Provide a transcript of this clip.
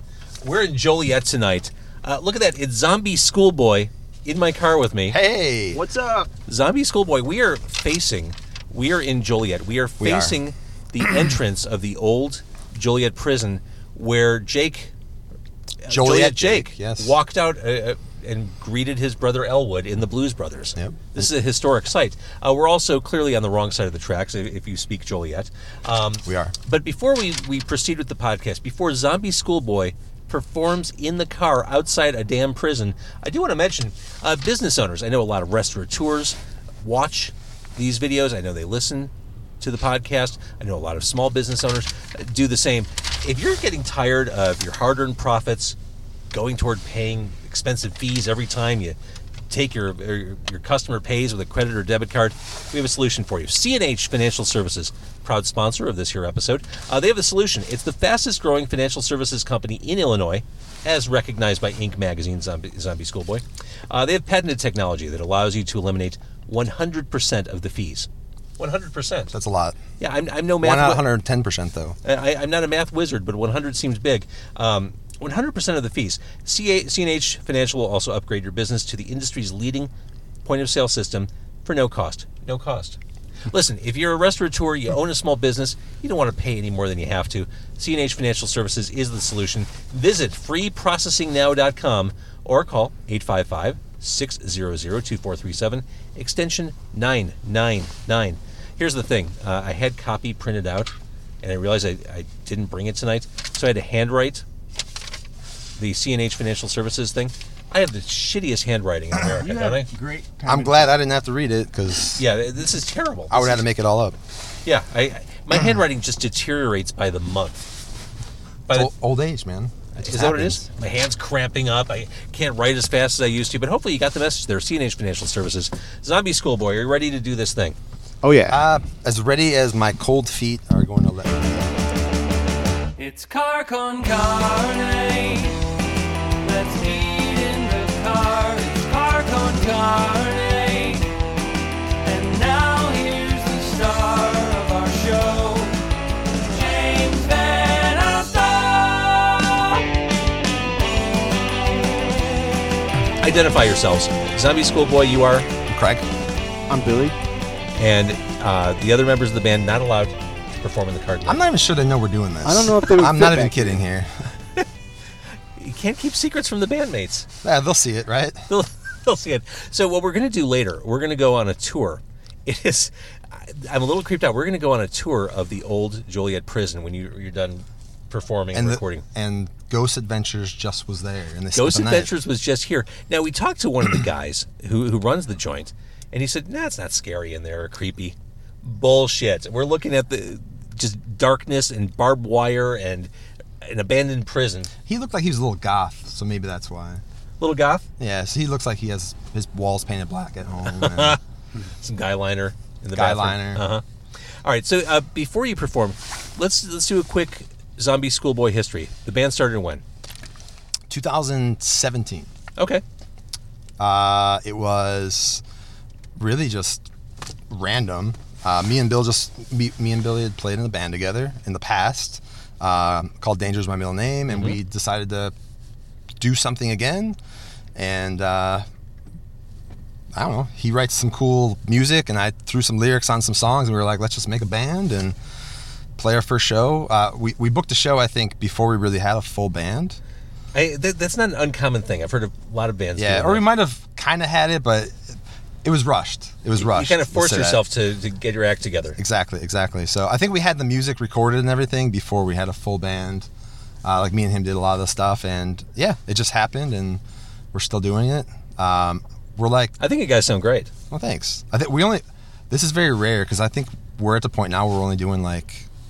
We're in Joliet tonight. Uh, look at that. It's Zombie Schoolboy in my car with me. Hey. What's up? Zombie Schoolboy, we are facing, we are in Joliet. We are We are. facing the entrance of the old Joliet prison where Jake, uh, Joliet Jake, Jake, yes. walked out uh, uh, and greeted his brother Elwood in the Blues Brothers. Yep. This is a historic site. Uh, we're also clearly on the wrong side of the tracks if, if you speak Joliet. Um, We are. but before we, we proceed with the podcast, before Zombie Schoolboy performs in the car outside a damn prison, I do want to mention uh, business owners. I know a lot of restaurateurs watch these videos. I know they listen to the podcast. I know a lot of small business owners uh, do the same. If you're getting tired of your hard earned profits going toward paying expensive fees every time you take your or your customer pays with a credit or debit card, we have a solution for you. CNH Financial Services, proud sponsor of this here episode, uh, they have a solution. It's the fastest growing financial services company in Illinois, as recognized by Inc. magazine, Zombie, Zombie Schoolboy. Uh, they have patented technology that allows you to eliminate 100% of the fees. 100%. That's a lot. yeah, I'm, I'm no Why math. not wi- 110% though? I, I'm not a math wizard, but 100 seems big. Um, 100% of the fees. CA, CNH Financial will also upgrade your business to the industry's leading point of sale system for no cost. No cost. Listen, if you're a restaurateur, you own a small business, you don't want to pay any more than you have to. CNH Financial Services is the solution. Visit freeprocessingnow.com or call 855 600 2437, extension 999. Here's the thing uh, I had copy printed out and I realized I, I didn't bring it tonight, so I had to handwrite the CNH Financial Services thing. I have the shittiest handwriting in America, don't I? great time. I'm glad I didn't have to read it because Yeah, th- this is terrible. I would This have had is- to make it all up. Yeah, I, I- my handwriting just deteriorates by the month. By It's the, ol- old age, man. It is just that what it happens. is? My hands cramping up. I can't write as fast as I used to. But hopefully you got the message there. CNH Financial Services, Zombie Schoolboy, are you ready to do this thing? Oh yeah. Uh, as ready as my cold feet are going to let me down. It's car con carne. Let's eat in the car. It's car con carne. And now here's the star of our show, James Van Alstad. Identify yourselves. Zombie Schoolboy, you are, Craig, I'm Billy. and uh, the other members of the band not allowed to perform in the card. I'm not even sure they know we're doing this. I don't know if they would I'm fit not even back kidding here. you can't keep secrets from the bandmates. Yeah, they'll see it, right? They'll, they'll see it. So what we're going to do later, we're going to go on a tour. It is. I- I'm a little creeped out. We're going to go on a tour of the old Joliet prison when you, you're done performing and the- recording. and Ghost Adventures just was there. And they Ghost spent the night. Adventures was just here. Now we talked to one of the guys who who runs the joint, and he said, "Nah, it's not scary in there or creepy." Bullshit. We're looking at the just darkness and barbed wire and an abandoned prison. He looked like he was a little goth, so maybe that's why. Little goth, Yeah, so he looks like he has his walls painted black at home. and some guy liner in the Guy bathroom. liner. Uh-huh. All right, so uh, before you perform, let's let's do a quick zombie schoolboy history. The band started when? 2017. Okay. Uh, it was really just random. Uh, me and Bill just me, me and Billy had played in a band together in the past um called Danger's My Middle Name, and we decided to do something again. And uh, I don't know. He writes some cool music, and I threw some lyrics on some songs, and we were like, let's just make a band and play our first show. Uh, we we booked a show I think before we really had a full band. I, th- that's not an uncommon thing. I've heard a lot of bands. Yeah, do or that. we might have kind of had it, but it was rushed. It was you rushed. kind of let's force say that. yourself to, to get your act together. Exactly, exactly. So I think we had the music recorded and everything before we had a full band. Uh, like me and him did a lot of the stuff, and yeah, it just happened, and we're still doing it. Um, we're like, I think you guys sound great. well, thanks. I think we only. This is very rare because I think we're at the point now where we're only doing like